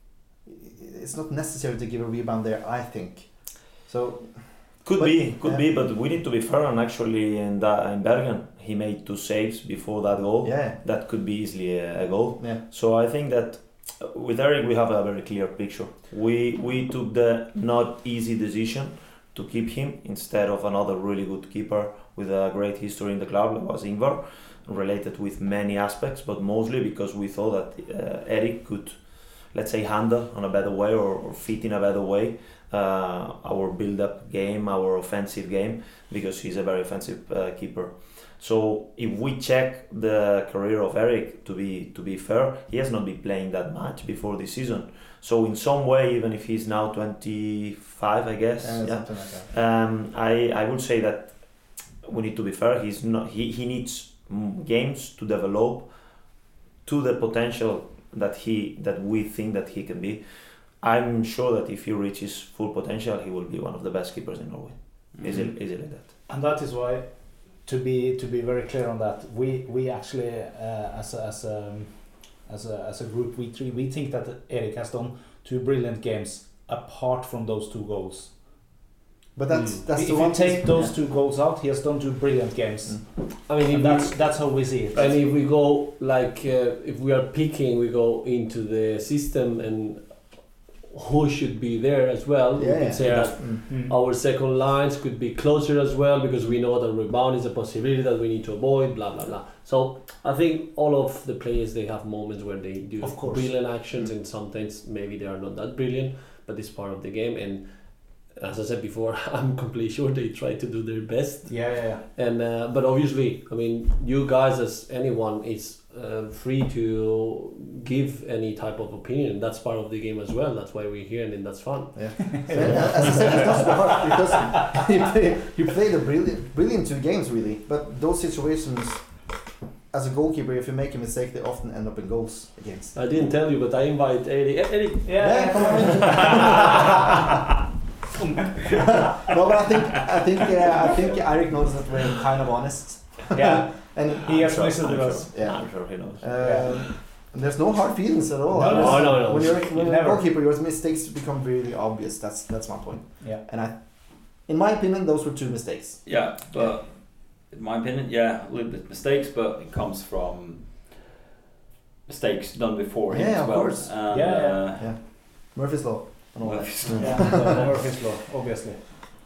It's not necessary to give a rebound there. I think. So Could But- be, could yeah. be, but we need to be fair. And actually, in that in Bergen, he made two saves before that goal. yeah, That could be easily a, a goal. yeah. So I think that uh, with Eric we have a very clear picture. We we took the not easy decision to keep him instead of another really good keeper with a great history in the club that was Ingvar, related with many aspects, but mostly because we thought that uh, Eric could, let's say, handle on a better way or, or fit in a better way uh, our build-up game, our offensive game, because he's a very offensive uh, keeper. So if we check the career of Eric, to be to be fair, he has not been playing that much before this season. So in some way, even if he's now 25, I guess, yeah, like um, I I would say that we need to be fair. He's not. He, he needs games to develop to the potential that he that we think that he can be. I'm sure that if he reaches full potential, he will be one of the best keepers in Norway. Easily, easily that. And that is why, to be to be very clear on that, we we actually uh, as a, as a, as a as a group we three we think that Eric has done two brilliant games apart from those two goals. But that's Mm. that's if the you one take those two goals out, he has done two brilliant games, I mean, and that's we, that's how we see it. and if we go like uh, if we are picking, we go into the system and who should be there as well. Yeah, we yeah. can say that Mm. Mm. our second lines could be closer as well because we know that rebound is a possibility that we need to avoid. Blah blah blah. So I think all of the players they have moments where they do Of course. brilliant actions and sometimes maybe they are not that brilliant, but it's part of the game. And as I said before, I'm completely sure they try to do their best. Yeah, yeah, yeah. And uh, but obviously, I mean, you guys as anyone is uh, free to give any type of opinion. That's part of the game as well. That's why we're here, and then that's fun. Yeah. So, as I said, it's not so because he, play, he played a brilliant, brilliant two games really. But those situations, as a goalkeeper, if you make a mistake, they often end up in goals against. I didn't tell you, but I invite Eddie. Eddie, Yeah, come on in. no, but I think I think uh, I think Eric knows that we're kind of honest. Yeah. and He has sure, listened I'm to sure. us. Yeah. I'm sure he knows. Um, and there's no hard feelings at all. No, no, no, no. When you're, when you're a goalkeeper, your mistakes become really obvious. That's that's my point. Yeah. And I, in my opinion, those were two mistakes. Yeah, but in my opinion, yeah, a little bit mistakes, but it comes from mistakes done before him Yeah, as of well. course. And, Yeah, yeah. uh, Yeah. Murphy's law and all that. Murphy's Law. Yeah, the Murphy's law, obviously.